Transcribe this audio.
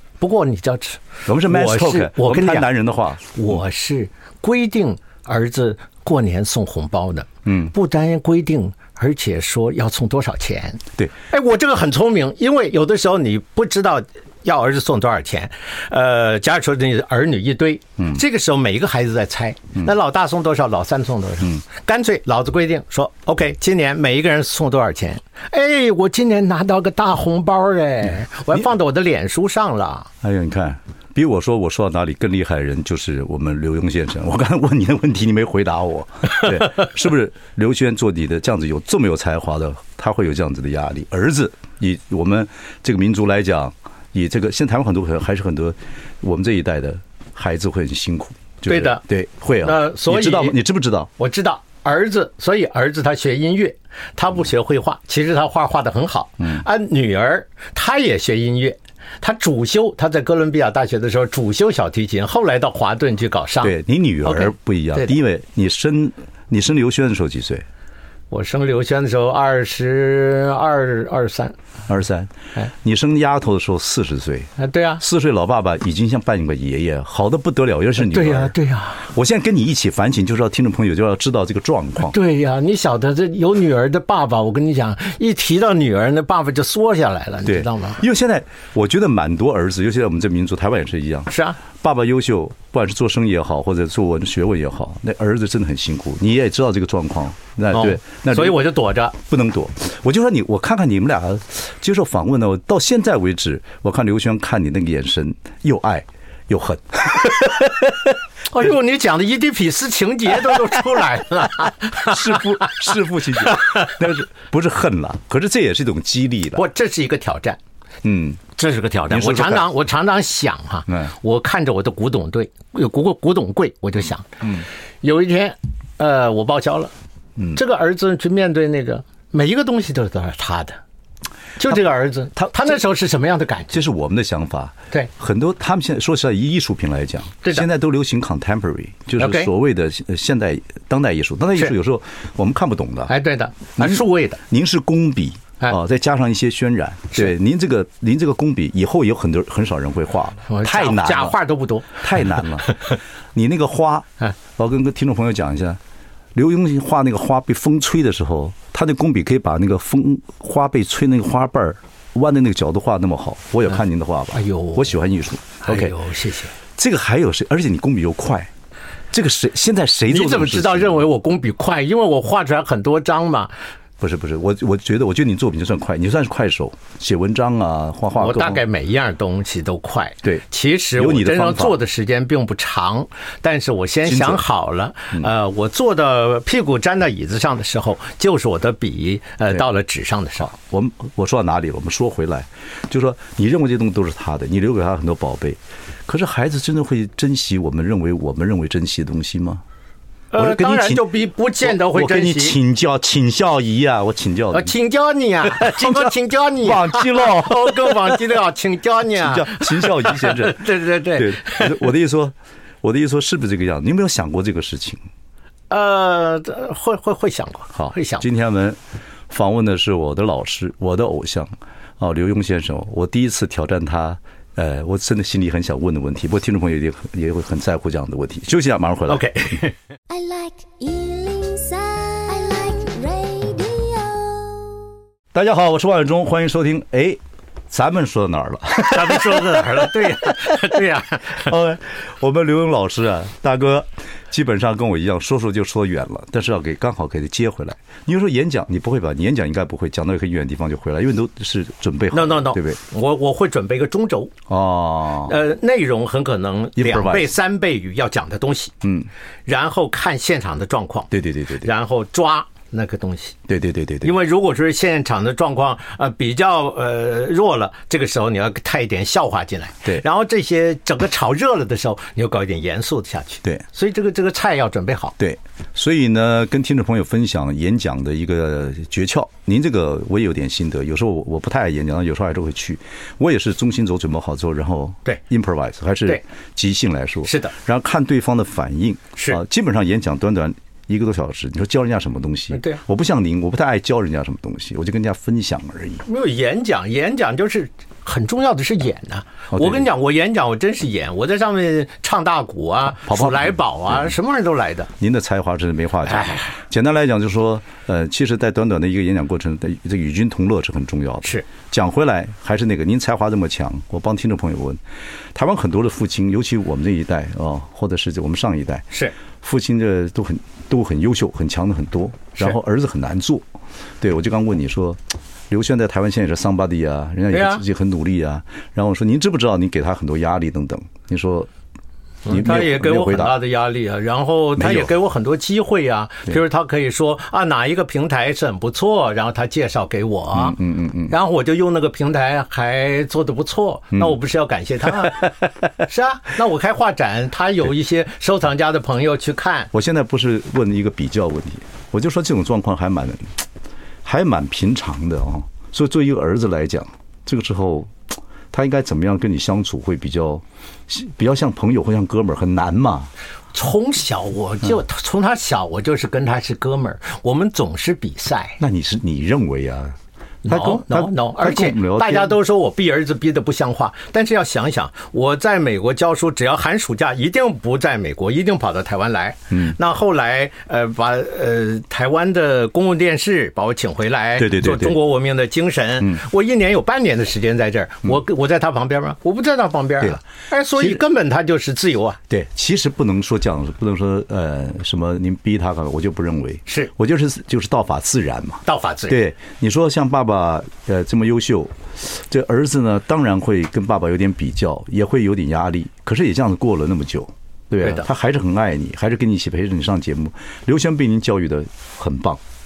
不过你知道，吃，我们是 man 我 talk，是我们跟你谈讲，男人的话。我是规定儿子过年送红包的，嗯，不单规定，而且说要送多少钱。对，哎，我这个很聪明，因为有的时候你不知道要儿子送多少钱，呃，假如说你儿女一堆，嗯，这个时候每一个孩子在猜，那老大送多少，老三送多少，嗯，干脆老子规定说，OK，今年每一个人送多少钱？哎，我今年拿到个大红包哎，我还放到我的脸书上了。哎呀，你看，比我说我说到哪里更厉害的人，就是我们刘墉先生。我刚才问你的问题，你没回答 我，对，是不是？刘轩做你的这样子有这么有才华的，他会有这样子的压力。儿子，以我们这个民族来讲，以这个现在台湾很多很还是很多我们这一代的孩子会很辛苦。就是对的对，会啊。那所以你知道吗？你知不知道？我知道儿子，所以儿子他学音乐，他不学绘画，其实他画画的很好。嗯，啊，女儿她也学音乐。她主修，她在哥伦比亚大学的时候主修小提琴，后来到华顿去搞商。对你女儿 OK，不一样啊对，的因为你生你生刘轩的时候几岁？我生刘轩的时候二十二二三，二十三哎。你生丫头的时候四十岁。啊，对啊，四岁老爸爸已经像扮演个爷爷，好的不得了，尤其是女儿。对呀、对呀、我现在跟你一起反省，就是要听众朋友就要知道这个状况。对呀、你晓得这有女儿的爸爸，我跟你讲，一提到女儿，那爸爸就缩下来了，你对，知道吗？因为现在我觉得蛮多儿子，尤其在我们这民族，台湾也是一样。是啊，爸爸优秀，不管是做生意也好，或者做文学问也好，那儿子真的很辛苦。你也知道这个状况，那哦啊对，那所以我就躲着。不能躲。我就说你，我看看你们俩接受访问呢，我到现在为止，我看刘轩看你那个眼神，又爱又恨。哎呦，你讲的伊迪皮斯情节都都出来了。 弑父弑父 情节，但是不是恨了？可是这也是一种激励了。我这是一个挑战，嗯，这是个挑战。您说我说常看常我常常想哈、嗯我看着我的古董队呃古古董柜，我就想，嗯，有一天，呃，我报销了，嗯，这个儿子去面对那个每一个东西都是都是他的，就这个儿子，他他那时候是什么样的感觉？这是我们的想法。对很多他们现在说实在，以艺术品来讲，对的现在都流行 contemporary，就是 OK 所谓的呃现代当代艺术。当代艺术是有时候我们看不懂的。哎，对的，啊，数位的，您是工笔哎啊，再加上一些渲染，对，您这个您这个工笔以后有很多很少人会画我了，太假难了，假话都不多。 太难 了。你那个花哎，我跟跟听众朋友讲一下，刘墉画那个花被风吹的时候，他的工笔可以把那个风花被吹那个花瓣儿弯的那个角度画得那么好。我也看您的画吧，哎呦我喜欢艺术。哎 OK，呦，谢谢。这个还有谁？而且你工笔又快，这个谁现在谁做？你怎么知道认？为我工笔快？因为我画出来很多张嘛，不是不是，我我觉得我觉得你作品就算快，你算是快手，写文章啊，画画。我各大方概每一样东西都快。对其实有我你的真正方法做的时间并不长，但是我先想好了，嗯呃，我坐的屁股粘到椅子上的时候，就是我的笔呃对到了纸上的时候。我们我说到哪里了？我们说回来，就说你认为这东西都是他的，你留给他很多宝贝，可是孩子真的会珍惜我们认为我们认为珍惜的东西吗？我呃，是跟当你然请就不不见得会我跟珍你惜。请教请教姨啊，我请教呃，你，请教你 啊，请教请教你啊，忘记了 我跟忘记了，请教你啊请，教请教姨先生 。对对对对，我的我的意思说，我的意思说是不是这个样子？你有没有想过这个事情？呃，会会会想过，好，会想过。今天我们访问的是我的老师，我的偶像，哦，刘墉先生。我第一次挑战他，呃，我真的心里很想问的问题。不过听众朋友也很也会很在乎这样的问题。休息一下，马上回来。 OK。 I like Ealing Sound. I like radio. 大家好，我是万永忠，欢迎收听。哎，咱们说到哪儿了？咱们说到哪儿了？对呀、对呀、呃，我们刘墉老师啊，大哥，基本上跟我一样，说说就说远了，但是要给刚好给他接回来。你就说演讲，你不会吧？你演讲应该不会，讲到一个很远的地方就回来，因为都是准备好的 No no no，对不对？我我会准备一个中轴，哦，呃，内容很可能 Improvise 两倍、三倍于要讲的东西，嗯，然后看现场的状况，对对对对对然后抓那个东西，对对对对对，因为如果说是现场的状况呃比较呃弱了，这个时候你要带一点笑话进来，对然后这些整个炒热了的时候，你要搞一点严肃的下去，对所以这个这个菜要准备好，对，所以呢，跟听众朋友分享演讲的一个诀窍。您这个我也有点心得，有时候我我不太爱演讲，有时候还是会去。我也是中心轴准备好之后，然后对 improvise 还是对即兴来说，是的然后看对方的反应，是啊，基本上演讲短短。一个多小时，你说教人家什么东西？嗯对啊我不像您，我不太爱教人家什么东西，我就跟人家分享而已。没有演讲，演讲就是很重要的是演呐、哦对我跟你讲，我演讲我真是演，我在上面唱大鼓啊，跑跑数来宝啊，什么人都来的。您的才华真是没话讲哎。简单来讲，就是说，呃，其实，在短短的一个演讲过程，这这与君同乐是很重要的。是讲回来，还是那个，您才华这么强，我帮听众朋友问，台湾很多的父亲，尤其我们这一代啊、哦或者是我们上一代，是父亲的都很都很优秀，很强的很多，是然后儿子很难做。对，我就刚问你说，刘轩在台湾现在也是 somebody 啊，人家对啊也自己很努力啊。然后我说，您知不知道你给他很多压力等等？您说，你嗯他也给我回很答大的压力啊，然后他没有也给我很多机会啊，比如他可以说啊哪一个平台是很不错，然后他介绍给我，嗯嗯嗯，然后我就用那个平台还做的不错，嗯那我不是要感谢他 吗？是啊，那我开画展，他有一些收藏家的朋友去看，我现在不是问一个比较问题，我就说这种状况还蛮，还蛮平常的哦。所以作为一个儿子来讲，这个时候他应该怎么样跟你相处会比较，比较像朋友或像哥们儿，很难嘛？从小我嗯就从他小我就是跟他是哥们儿，我们总是比赛。那你是你认为啊，他跟 no 我他 no no，他而且跟我们聊大家天都说我逼儿子逼得不像话，但是要想一想，我在美国教书，只要寒暑假一定不在美国，一定跑到台湾来。嗯，那后来呃把呃台湾的公共电视把我请回来，对对对嗯做对中国文明的精神。我一年有半年的时间在这儿，我我在他旁边吗？我不在他旁边对啊，哎，所其以实根本他就是自由啊。对，其实不能说这样，不能说呃什么您逼他干嘛，我就不认为是我就是就是道法自然嘛。道法自然，对，你说像爸爸呃这么优秀，这儿子呢当然会跟爸爸有点比较，也会有点压力，可是也这样子过了那么久，对对啊的，他还是很爱你，还是跟你一起陪着你上节目。刘轩被您教育的很棒，